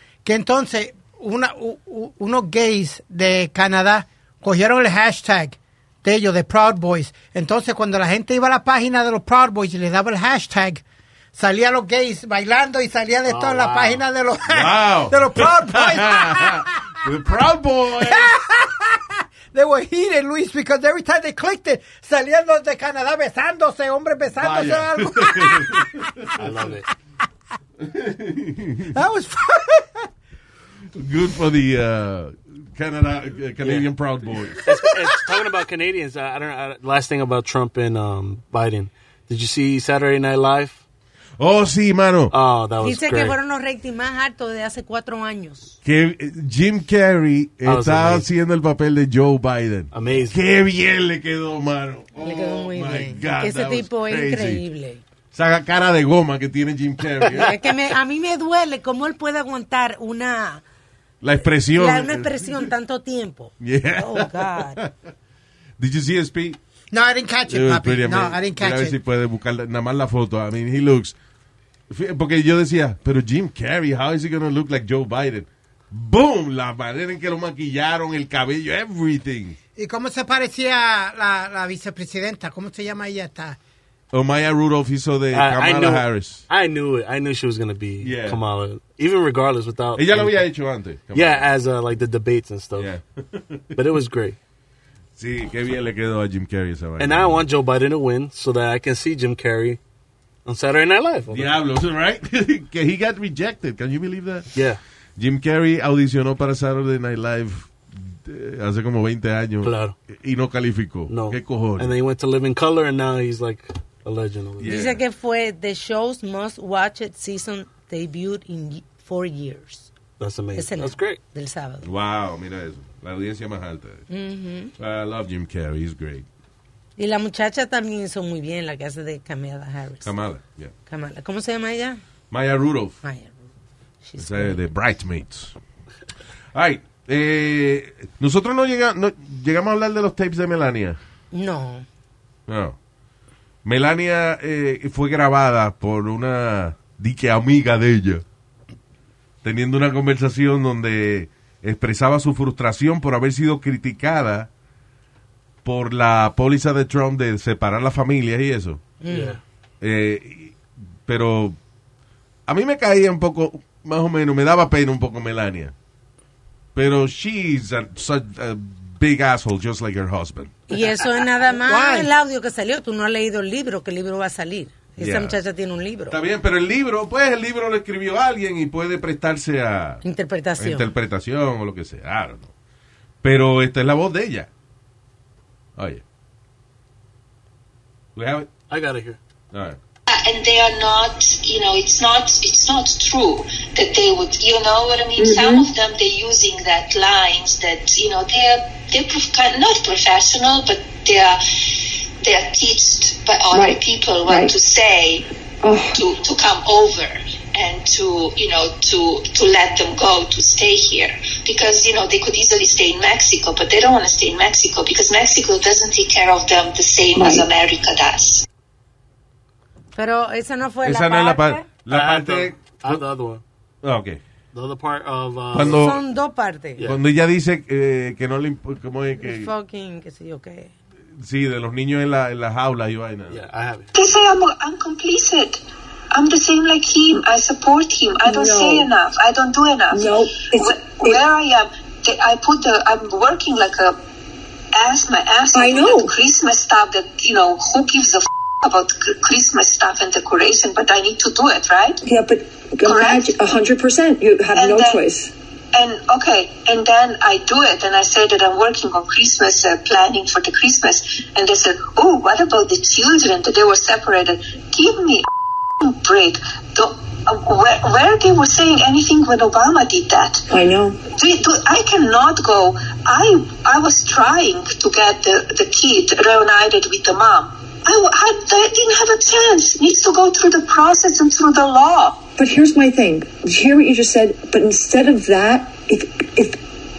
Que entonces una, u- u- unos gays de Canadá cogieron el hashtag de ellos, de Proud Boys. Entonces cuando la gente iba a la página de los Proud Boys y le daba el hashtag, salían los gays bailando y salía de Oh, toda la wow. página de los, Wow. de los Proud Boys. The Proud Boys. They were heated, Luis, because every time they clicked it, salían los de Canadá besándose, hombres besándose. Vaya. algo. I love it. That was fun. Good for the uh, Canada, uh, Canadian Yeah. Proud Boys. it's talking about Canadians. I, I don't. I, last thing about Trump and um, Biden. Did you see Saturday Night Live? Oh, sí, mano. Oh, that was Dice great. que fueron los ratings más altos de hace cuatro años. que eh, Jim Carrey Ah, está sí. haciendo el papel de Joe Biden. Amazing. Qué bien le quedó, mano. Le quedó Oh, muy my bien. God, Ese that was tipo es crazy. increíble. Esa cara de goma que tiene Jim Carrey. ¿eh? Es que me- a mí me duele cómo él puede aguantar una, La expresión. la- una expresión tanto tiempo. Yeah. Oh, God. Did you see his speech? No, I didn't catch it, It was pretty papi. No, amazing. I didn't Mira a ver catch si it. puede buscar la- nada más la foto. I mean, he looks. Fí- Porque yo decía, pero Jim Carrey, how is he going to look like Joe Biden? Boom, la manera en que lo maquillaron, el cabello, everything. ¿Y cómo se parecía la, la vicepresidenta? ¿Cómo se llama ella? Está. O Maya Rudolph hizo de I, Ah, I Kamala knew, Harris. I knew it. I knew she was gonna be Yeah. Kamala, even regardless without. Ella lo había hecho antes. Kamala. Yeah, as uh, like the debates and stuff. Yeah. But it was great, Sí, qué bien le quedó a Jim Carrey esa vaina. and I want Joe Biden to win so that I can see Jim Carrey on Saturday Night Live. Diablos, right? que he got rejected. Can you believe that? Yeah, Jim Carrey audicionó para Saturday Night Live eh, hace como 20 años Claro. y no calificó. no. ¿Qué And then cojones? he went to Live in Color, and now he's like a legend. Over there. Yeah. Dice que fue The Show's Most Watched Season debuted in y- four years. That's Es amazing. el That's great. del sábado. Wow, mira eso. La audiencia más alta. I love Jim Carrey. He's great. Y la muchacha también hizo muy bien, la que hace de Kamala Harris. Kamala. yeah. Kamala. ¿Cómo se llama ella? Maya Rudolph. Maya. She's Esa es de Bridesmaids. All right. eh, nosotros no, llega- no llegamos a hablar de los tapes de Melania. No. No. Melania eh, fue grabada por una dique amiga de ella, teniendo una conversación donde expresaba su frustración por haber sido criticada por la póliza de Trump de separar las familias y eso. Yeah. Eh, y- pero a mí me caía un poco, más o menos, me daba pena un poco Melania. Pero she's a, such a big asshole, just like her husband. Y eso es nada más Why? el audio que salió. Tú no has leído el libro. ¿Qué libro va a salir? Esa Yeah. muchacha tiene un libro. Está bien, pero el libro, pues el libro lo escribió alguien y puede prestarse a a Interpretación. interpretación o lo que sea. I don't know. Pero esta es la voz de ella. Oye. We have it? I got it here. All right. and they are not you know it's not it's not true that they would you know what i mean some of them they're using that lines that you know they're they're prof- kind- not professional but they're they're taught by other Right. people what Right. Oh. to say to to come over and to you know to to let them go to stay here because you know they could easily stay in mexico but they don't want to stay in mexico because mexico doesn't take care of them the same as Right. america does Pero esa no fue Esa Pues la no es la parte. parte. La I have parte. the, I have the other one. Ah, ok. The other part of uh, Cuando- Son dos partes. Yeah. Cuando ella dice eh, que no le imp- ¿cómo es que? Fucking, qué sé yo qué. Sí, de los niños en la, en la jaula y vaina. yeah, I have it. They say I'm, I'm complicit. I'm the same like him. I support him. I don't No. say enough. I don't do enough. No, it's- Wh- where I am, th- I put the. I'm working like a ass my ass. I off with know. that Christmas stuff. That you know, who gives a f- about c- Christmas stuff and decoration? But I need to do it, right? Yeah, but imagine a hundred percent. You have And no then- choice. And okay, and then I do it, and I say that I'm working on Christmas, uh, planning for the Christmas, and they said, "Oh, what about the children that they were separated? Give me a break." The, uh, where, where they were saying anything when Obama did that? I know. Do, do, I cannot go. I I was trying to get the, the kid reunited with the mom. I, w- I, I didn't have a chance. Needs to go through the process and through the law. But here's my thing. Hear what you just said. But instead of that, if if